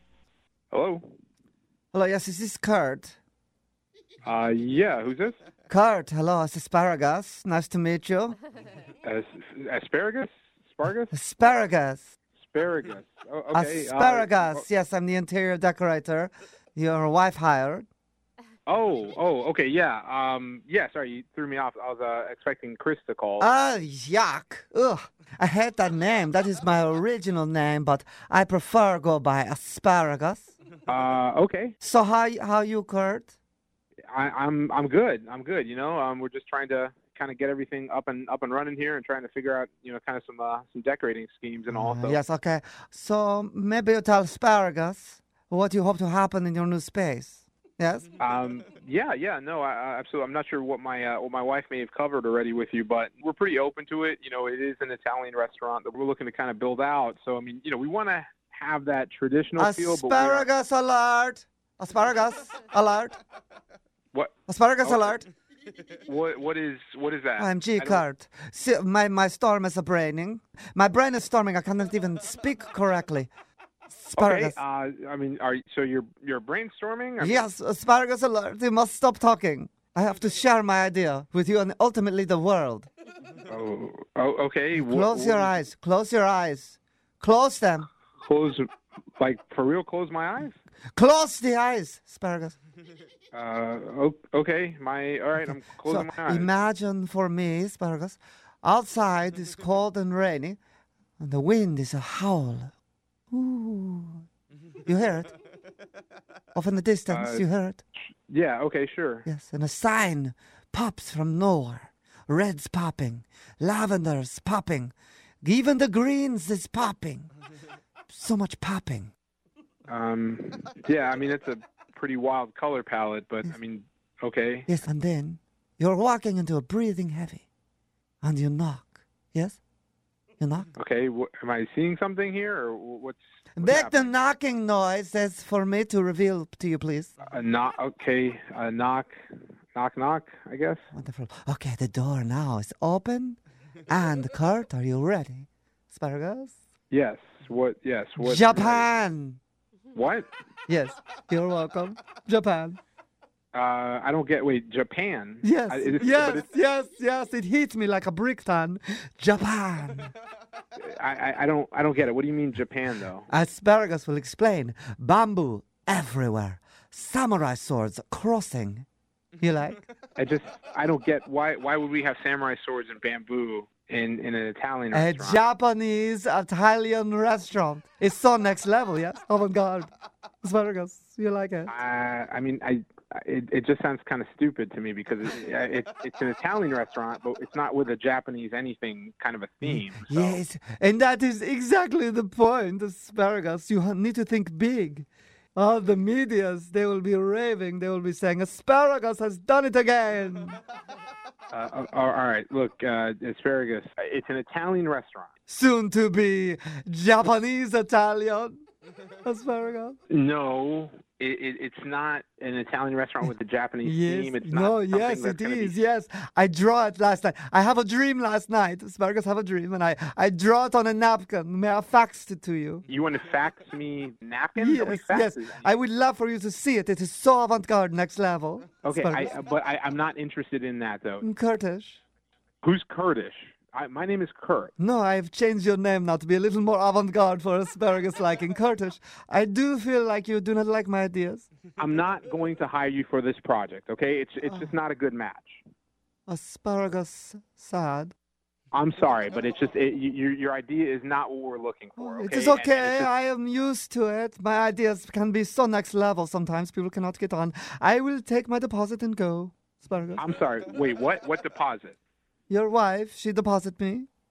Hello. Hello, yes, is this Kurt? Uh, yeah. Who's this? Kurt, hello, it's asparagus. Nice to meet you. As- asparagus? Asparagus? Asparagus. Asparagus. Oh, okay. uh, yes, I'm the interior decorator. Your wife hired. oh, oh. Okay. Yeah. Um. Yeah. Sorry, you threw me off. I was uh, expecting Chris to call. Ah, yuck. Ugh. I hate that name. That is my original name, but I prefer go by asparagus. Uh. Okay. So how y- how you Kurt? I, I'm. I'm good. I'm good. You know. Um. We're just trying to kind of get everything up and up and running here, and trying to figure out, you know, kind of some uh, some decorating schemes and all. Uh, so- yes, okay. So maybe you tell asparagus what you hope to happen in your new space. Yes. Um, yeah, yeah, no, I, I absolutely. I'm not sure what my uh, what my wife may have covered already with you, but we're pretty open to it. You know, it is an Italian restaurant that we're looking to kind of build out. So I mean, you know, we want to have that traditional feel. But we are- asparagus alert. Asparagus alert. what Asparagus Oh, alert. what what is what is that? I'm G I don't- Kurt. See, my my storm is a braining. My brain is storming. I cannot even speak correctly. Okay, Asparagus. uh, I mean, are so you're you're brainstorming? I mean, Yes, asparagus alert. You must stop talking. I have to share my idea with you and ultimately the world. Oh, oh, okay. wh- Close your wh- eyes. Close your eyes. Close them. Close, like for real. Close my eyes. Close the eyes, asparagus. Uh, o- okay, my all right. I'm So closing my eyes. imagine for me, asparagus, outside is cold and rainy, and the wind is a howl. Ooh. You hear it? Off in the distance, Uh, you hear it? yeah. Okay. Sure. Yes, and a sign pops from nowhere. Red's popping, lavender's popping, even the greens is popping. So much popping. Um, yeah, I mean it's a pretty wild color palette, but I mean, okay. Yes, and then you're walking into a breathing heavy, and you knock. Yes, you knock. Okay, wh- am I seeing something here, or wh- what's, what's Make the happening? knocking noise as for me to reveal to you, please. a knock? Okay, a knock, knock, knock. I guess. Wonderful. Okay, the door now is open, and Kurt, are you ready? Asparagus. Yes. What? Yes. What? Japan. What? Yes, you're welcome. Japan. Uh, I don't get. Wait, Japan. Yes, I- it- but yes, it- yes, yes. It hits me like a brick ton. Japan. I, I, I don't. I don't get it. What do you mean Japan though? Asparagus will explain. Bamboo everywhere. Samurai swords crossing. You like? I just. I don't get why. Why would we have samurai swords and bamboo in in an Italian A restaurant? Japanese Italian restaurant. It's so next level, yeah? Avant garde. Asparagus. You like it? Uh, I mean, I it, it just sounds kind of stupid to me because it, it, it's an Italian restaurant, but it's not with a Japanese anything kind of a theme. So. Yes, and that is exactly the point, asparagus. You ha- need to think big. All the medias, they will be raving. They will be saying, asparagus has done it again. Uh, uh, all right, look, uh, asparagus. It's an Italian restaurant. Soon to be Japanese Italian. Asparagus. No, it, it, it's not an Italian restaurant with a Japanese Yes. theme. It's not No, something yes, that's it gonna is. Be, Yes. I draw it last night. I have a dream last night. Asparagus have a dream, and I, I draw it on a napkin. May I fax it to you? you want to fax me napkins? Nobody Yes, yes. faxes I would love for you to see it. It is so avant garde, next level. Okay, Asparagus. I, but I, I'm not interested in that though. Mm, Kurdish. Who's Kurdish? I, my name is Kurt. No, I've changed your name now to be a little more avant garde for asparagus liking Kurdish. I do feel like you do not like my ideas. I'm not going to hire you for this project. Okay, it's it's just not a good match. Asparagus sad. I'm sorry, but it's just it, you, your your idea is not what we're looking for. It Okay? And is Oh, okay, just- I am used to it. My ideas can be so next level sometimes people cannot get on. I will take my deposit and go. asparagus. I'm sorry. Wait, what? What deposit? Your wife, she deposit me.